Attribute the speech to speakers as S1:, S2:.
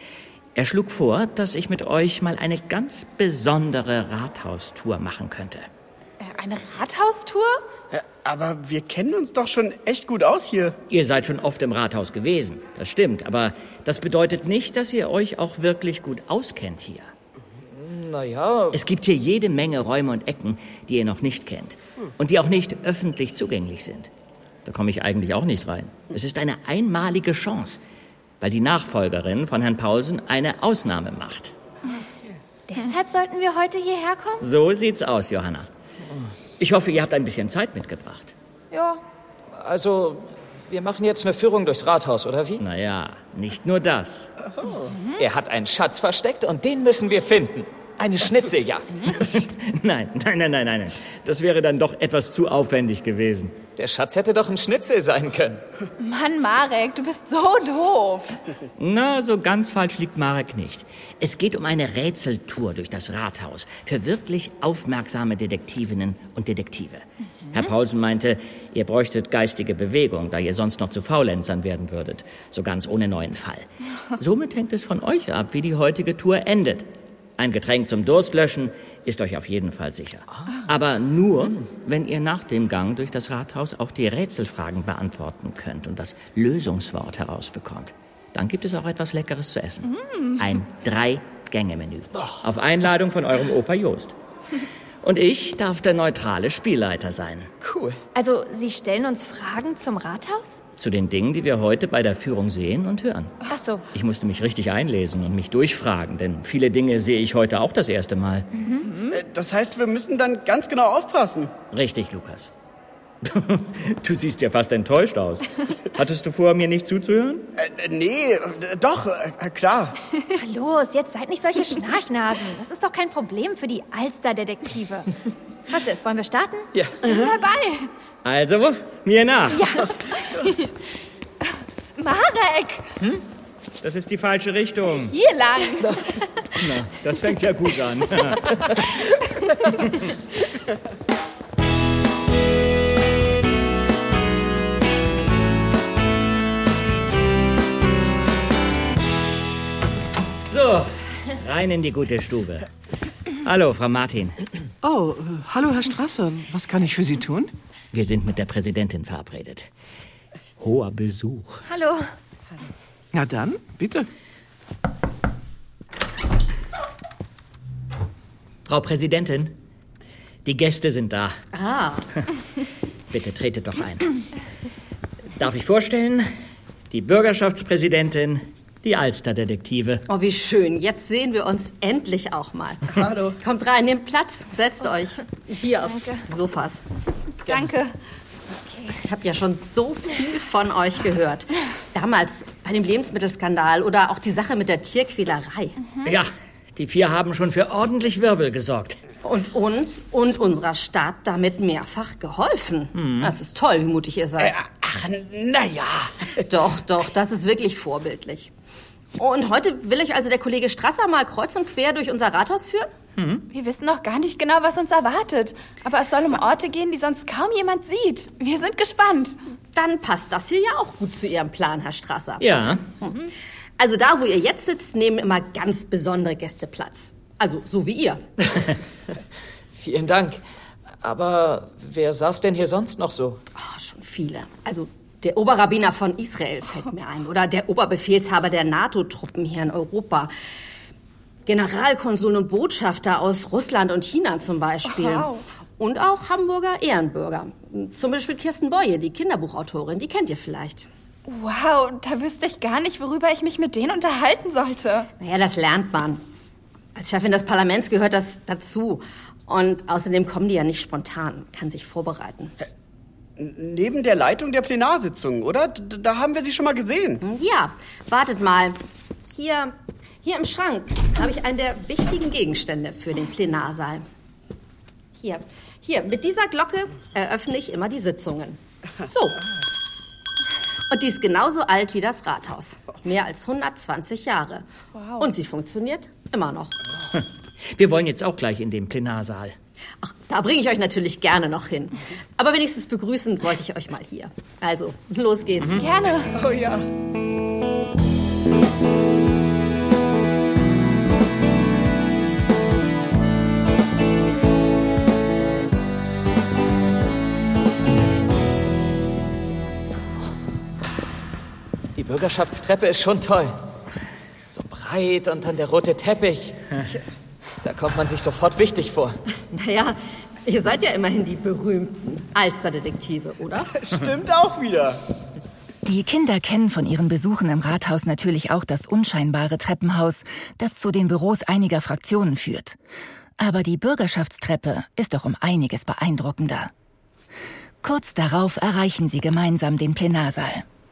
S1: Er schlug vor, dass ich mit euch mal eine ganz besondere Rathaustour machen könnte.
S2: Äh, Eine Rathaustour?
S3: Äh, Aber wir kennen uns doch schon echt gut aus hier.
S1: Ihr seid schon oft im Rathaus gewesen, das stimmt, aber das bedeutet nicht, dass ihr euch auch wirklich gut auskennt hier.
S3: Oh.
S4: Naja,
S1: Es gibt hier jede Menge Räume und Ecken, die ihr noch nicht kennt und die auch nicht öffentlich zugänglich sind. Da komme ich eigentlich auch nicht rein. Es ist eine einmalige Chance, weil die Nachfolgerin von Herrn Paulsen eine Ausnahme macht.
S5: Deshalb sollten wir heute hierher kommen?
S1: So sieht's aus, Johanna. Ich hoffe, ihr habt ein bisschen Zeit mitgebracht.
S5: Ja.
S4: also, wir machen jetzt eine Führung durchs Rathaus, oder wie?
S1: Naja, nicht nur das.
S4: Er hat einen Schatz versteckt und den müssen wir finden. Eine Schnitzeljagd.
S1: Nein, nein, nein, nein, nein. nein. Das wäre dann doch etwas zu aufwendig gewesen.
S4: Der Schatz hätte doch ein Schnitzel sein können.
S2: Mann, Marek, du bist so doof.
S1: Na, so ganz falsch liegt Marek nicht. Es geht um eine Rätseltour durch das Rathaus für wirklich aufmerksame Detektivinnen und Detektive. Herr Paulsen meinte, ihr bräuchtet geistige Bewegung, da ihr sonst noch zu Faulenzern werden würdet. So ganz ohne neuen Fall. Somit hängt es von euch ab, wie die heutige Tour endet. Ein Getränk zum Durstlöschen ist euch auf jeden Fall sicher.
S6: Ah.
S1: Aber nur, wenn ihr nach dem Gang durch das Rathaus auch die Rätselfragen beantworten könnt und das Lösungswort herausbekommt. Dann gibt es auch etwas Leckeres zu essen.
S3: Mhm.
S1: Ein Drei-Gänge-Menü. Auf Einladung von eurem Opa Joost. Und ich darf der neutrale Spielleiter sein.
S4: Cool.
S5: Also, Sie stellen uns Fragen zum Rathaus?
S1: Zu den Dingen, die wir heute bei der Führung sehen und hören.
S5: Ach so.
S1: Ich musste mich richtig einlesen und mich durchfragen, denn viele Dinge sehe ich heute auch das erste Mal.
S3: Äh, Das heißt, wir müssen dann ganz genau aufpassen.
S1: Richtig, Lukas. du siehst ja fast enttäuscht aus. Hattest du vor, mir nicht zuzuhören?
S3: Äh, äh, nee, äh, doch, äh, klar.
S5: Ach, los, jetzt seid nicht solche Schnarchnasen. Das ist doch kein Problem für die Alster-Detektive. Was ist, wollen wir starten?
S4: Ja.
S2: Dabei.
S1: Mhm. Also, mir nach.
S2: Marek,
S1: Das ist die falsche Richtung.
S2: hier lang.
S1: Das fängt ja gut an. so, rein in die gute Stube. Hallo, Frau Martin.
S7: Oh, äh, hallo Herr Strasser. Was kann ich für Sie tun?
S1: Wir sind mit der Präsidentin verabredet. Hoher Besuch.
S5: Hallo.
S7: Na dann, bitte.
S1: Frau Präsidentin, die Gäste sind da. Ah. Bitte tretet doch ein. Darf ich vorstellen? Die Bürgerschaftspräsidentin, die Alsterdetektive.
S8: Oh, wie schön. Jetzt sehen wir uns endlich auch mal. Hallo. Kommt rein, nehmt Platz, setzt euch hier auf Sofas.
S2: Danke.
S8: Ich habe ja schon so viel von euch gehört. Damals bei dem Lebensmittelskandal oder auch die Sache mit der Tierquälerei.
S9: Mhm.
S1: Ja, die vier haben schon für ordentlich Wirbel gesorgt.
S8: Und uns und unserer Stadt damit mehrfach geholfen. Das ist toll, wie mutig ihr seid.
S3: Ach, naja.
S8: Doch, doch, das ist wirklich vorbildlich. Und heute will euch also der Kollege Strasser mal kreuz und quer durch unser Rathaus führen?
S1: Hm?
S2: Wir wissen noch gar nicht genau, was uns erwartet. Aber es soll um Orte gehen, die sonst kaum jemand sieht. Wir sind gespannt.
S8: Dann passt das hier ja auch gut zu Ihrem Plan, Herr Strasser.
S1: Ja,
S8: Also da, wo ihr jetzt sitzt, nehmen immer ganz besondere Gäste Platz. Also so wie ihr.
S4: Vielen Dank. Aber wer saß denn hier sonst noch so?
S8: Oh, schon viele. Also der Oberrabbiner von Israel fällt mir ein. Oder der Oberbefehlshaber der NATO-Truppen hier in Europa. Generalkonsul und Botschafter aus Russland und China zum Beispiel.
S2: Wow.
S8: Und auch Hamburger Ehrenbürger. Zum Beispiel Kirsten Boye, die Kinderbuchautorin. Die kennt ihr vielleicht.
S2: Wow, da wüsste ich gar nicht, worüber ich mich mit denen unterhalten sollte.
S8: Naja, das lernt man. Als Chefin des Parlaments gehört das dazu. Und außerdem kommen die ja nicht spontan, kann sich vorbereiten.
S3: Neben der Leitung der Plenarsitzung, oder? D da haben wir sie schon mal gesehen.
S8: Ja, wartet mal. Hier, hier im Schrank habe ich einen der wichtigen Gegenstände für den Plenarsaal. Hier, hier, mit dieser Glocke eröffne ich immer die Sitzungen. So. Und die ist genauso alt wie das Rathaus. Mehr als 120 Jahre. Und sie funktioniert immer noch.
S1: wir wollen jetzt auch gleich in den Plenarsaal.
S8: Ach, da bringe ich euch natürlich gerne noch hin. Aber wenigstens begrüßen wollte ich euch mal hier. Also, los geht's.
S2: Mhm. Gerne.
S3: Oh ja.
S4: Die Bürgerschaftstreppe ist schon toll. So breit und dann der rote Teppich. Da kommt man sich sofort wichtig vor.
S8: Naja, ihr seid ja immerhin die berühmten Alsterdetektive, oder?
S3: Stimmt auch wieder.
S10: Die Kinder kennen von ihren Besuchen im Rathaus natürlich auch das unscheinbare Treppenhaus, das zu den Büros einiger Fraktionen führt. Aber die Bürgerschaftstreppe ist doch um einiges beeindruckender. Kurz darauf erreichen sie gemeinsam den Plenarsaal.